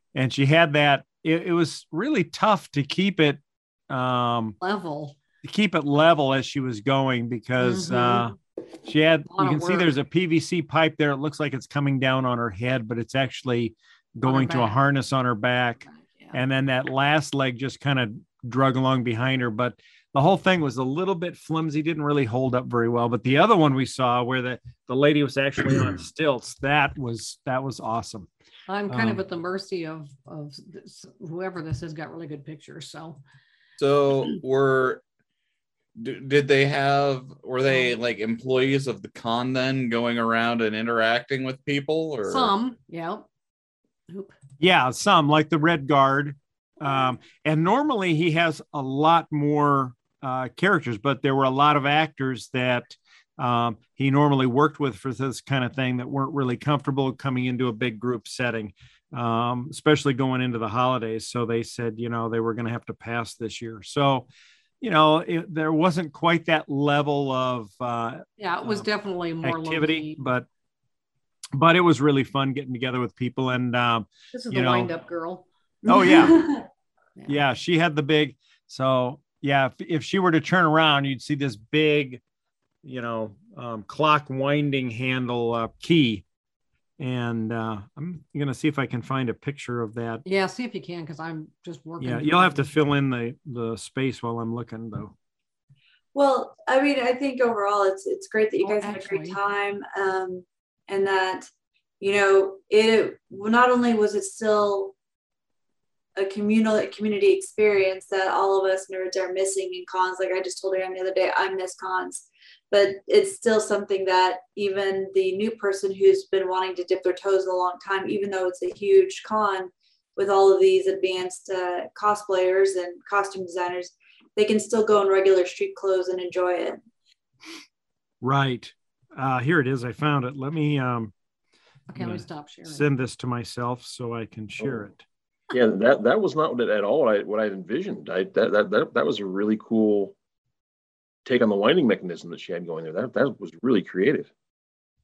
and she had that. It, it was really tough to keep it um Level. To keep it level as she was going because Mhm. uh she had you of can see there's a PVC pipe there. It looks like it's coming down on her head, but it's actually going to a harness on her back. Yeah. And then that last leg just kind of drug along behind her. But the whole thing was a little bit flimsy, didn't really hold up very well. But the other one we saw where the, the lady was actually on stilts, that was that was awesome. I'm kind um, of at the mercy of of this, whoever this has got really good pictures. So So were d- did they have were they like employees of the con then going around and interacting with people or some, yeah. Oop. Yeah, some like the Red Guard. Um, and normally he has a lot more uh, characters, but there were a lot of actors that um, he normally worked with for this kind of thing that weren't really comfortable coming into a big group setting, um, especially going into the holidays. So they said, you know, they were going to have to pass this year. So, you know, it, there wasn't quite that level of uh, Yeah, it was Um, definitely more activity, low-key. but but it was really fun getting together with people and um, This is you the know- wind up girl. Oh, yeah. yeah she had the big so yeah if, if she were to turn around you'd see this big you know um, clock winding handle uh, key and uh, i'm gonna see if i can find a picture of that Yeah, see if you can, because I'm just working. yeah you'll have to fill in the the space while i'm looking though Well, I mean, I think overall it's it's great that you Oh, guys had a great time, um, and that you know it. Not only was it still a communal community experience that all of us nerds are missing in cons. Like I just told Aaron the other day, I miss cons, but it's still something that even the new person who's been wanting to dip their toes in a long time, even though it's a huge con with all of these advanced uh, cosplayers and costume designers, they can still go in regular street clothes and enjoy it. right uh, here it is i found it let me um, Okay, let me stop sharing. send this to myself so i can share Oh. it Yeah, that that was not at all what I what I envisioned. I that that that, that was a really cool take on the winding mechanism that she had going there. That that was really creative.